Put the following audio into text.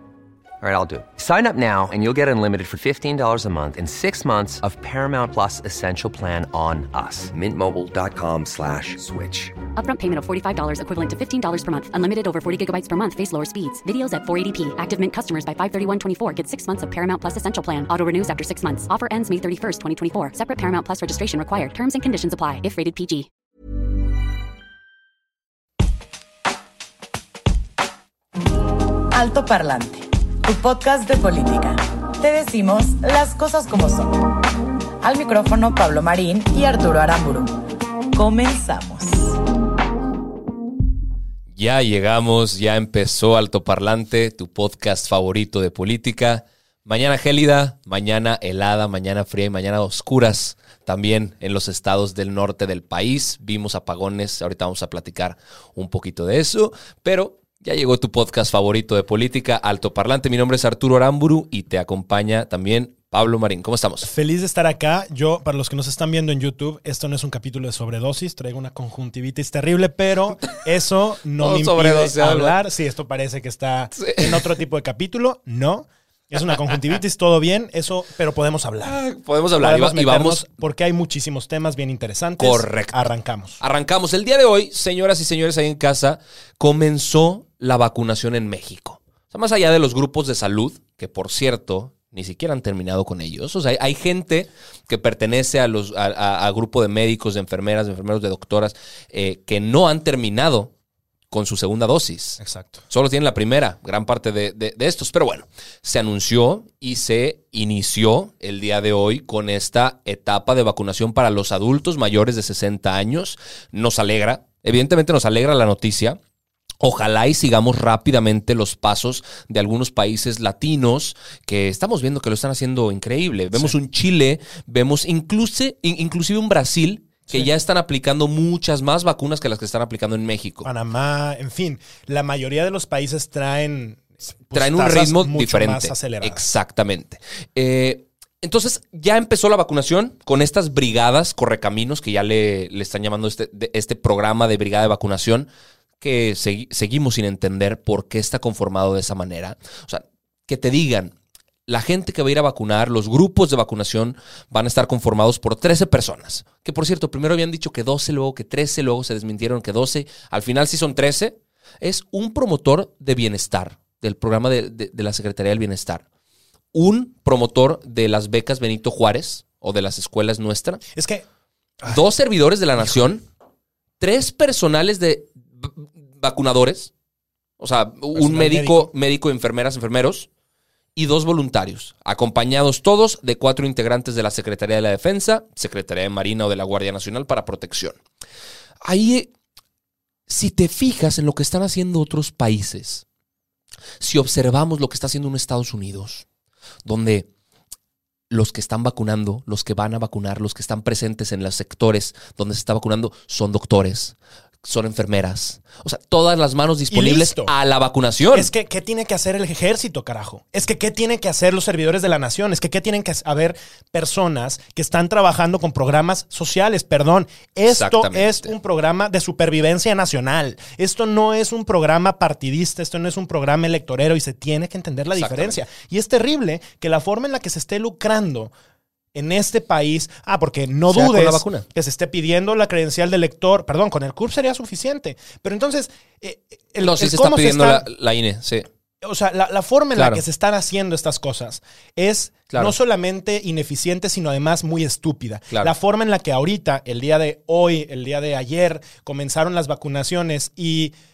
All right, I'll do it. Sign up now and you'll get unlimited for $15 a month in six months of Paramount Plus Essential Plan on us. Mintmobile.com slash switch. Upfront payment of $45 equivalent to $15 per month. Unlimited over 40 gigabytes per month. Face lower speeds. Videos at 480p. Active Mint customers by 531.24 get six months of Paramount Plus Essential Plan. Auto renews after six months. Offer ends May 31st, 2024. Separate Paramount Plus registration required. Terms and conditions apply if rated PG. Alto Parlante, tu podcast de política. Te decimos las cosas como son. Al micrófono Pablo Marín y Arturo Aramburu. Comenzamos. Ya llegamos, ya empezó Alto Parlante, tu podcast favorito de política. Mañana gélida, mañana helada, mañana fría y mañana oscuras. También en los estados del norte del país vimos apagones. Ahorita vamos a platicar un poquito de eso. Pero ya llegó tu podcast favorito de política, Alto Parlante. Mi nombre es Arturo Aramburu y te acompaña también Pablo Marín. ¿Cómo estamos? Feliz de estar acá. Yo, para los que nos están viendo en YouTube, esto no es un capítulo de sobredosis. Traigo una conjuntivitis terrible, pero eso no No me impide hablar. Sí, esto parece que está en otro tipo de capítulo. No. Es una conjuntivitis, todo bien, eso, pero podemos hablar. Podemos hablar y, Podemos va- y vamos. porque hay muchísimos temas bien interesantes. Correcto. Arrancamos. Arrancamos. El día de hoy, señoras y señores ahí en casa, comenzó la vacunación en México. O sea, más allá de los grupos de salud, que por cierto, ni siquiera han terminado con ellos. O sea, hay, gente que pertenece a los a, a- a grupo de médicos, de enfermeras, de enfermeros, de doctoras, eh, que no han terminado con su segunda dosis. Exacto. Solo tienen la primera, gran parte de, de- de estos. Pero bueno, se anunció y se inició el día de hoy con esta etapa de vacunación para los adultos mayores de 60 años. Nos alegra, evidentemente nos alegra la noticia. Ojalá y sigamos rápidamente los pasos de algunos países latinos que estamos viendo que lo están haciendo increíble. Vemos un Chile, vemos incluso, in- inclusive un Brasil que Sí. ya están aplicando muchas más vacunas que las que están aplicando en México. Panamá, en fin, la mayoría de los países traen. pues, traen un ritmo mucho diferente. Más. Exactamente. Eh, entonces, ya empezó la vacunación con estas brigadas correcaminos que ya le, le están llamando este, de- este programa de brigada de vacunación, que segui- seguimos sin entender por qué está conformado de esa manera. O sea, que te digan, la gente que va a ir a vacunar, los grupos de vacunación van a estar conformados por 13 personas. Que por cierto, primero habían dicho que 12, luego que 13, luego se desmintieron que 12. Al final sí son 13. Es un promotor de bienestar, del programa de, de- de la Secretaría del Bienestar. Un promotor de las becas Benito Juárez o de las escuelas nuestra. Es que Dos servidores de la nación. Tres personales de vacunadores. O sea, un médico, médico. médico, enfermeras, enfermeros. Y dos voluntarios, acompañados todos de cuatro integrantes de la Secretaría de la Defensa, Secretaría de Marina o de la Guardia Nacional para protección. Ahí, si te fijas en lo que están haciendo otros países, si observamos lo que está haciendo un Estados Unidos, donde los que están vacunando, los que van a vacunar, los que están presentes en los sectores donde se está vacunando son doctores, son enfermeras. O sea, todas las manos disponibles a la vacunación. Es que, ¿qué tiene que hacer el ejército, carajo? Es que, ¿qué tienen que hacer los servidores de la nación? Es que, ¿qué tienen que haber personas que están trabajando con programas sociales? Perdón, esto es un programa de supervivencia nacional. Esto no es un programa partidista, esto no es un programa electorero y se tiene que entender la diferencia. Y es terrible que la forma en la que se esté lucrando en este país, ah, porque no Sea dudes la que se esté pidiendo la credencial del lector, perdón, con el CURP sería suficiente. Pero entonces, eh, el, no, sí el se está cómo pidiendo están- la, la INE, sí. o sea, la, la forma en Claro. la que se están haciendo estas cosas es Claro. no solamente ineficiente, sino además muy estúpida. Claro. La forma en la que ahorita, el día de hoy, el día de ayer, comenzaron las vacunaciones y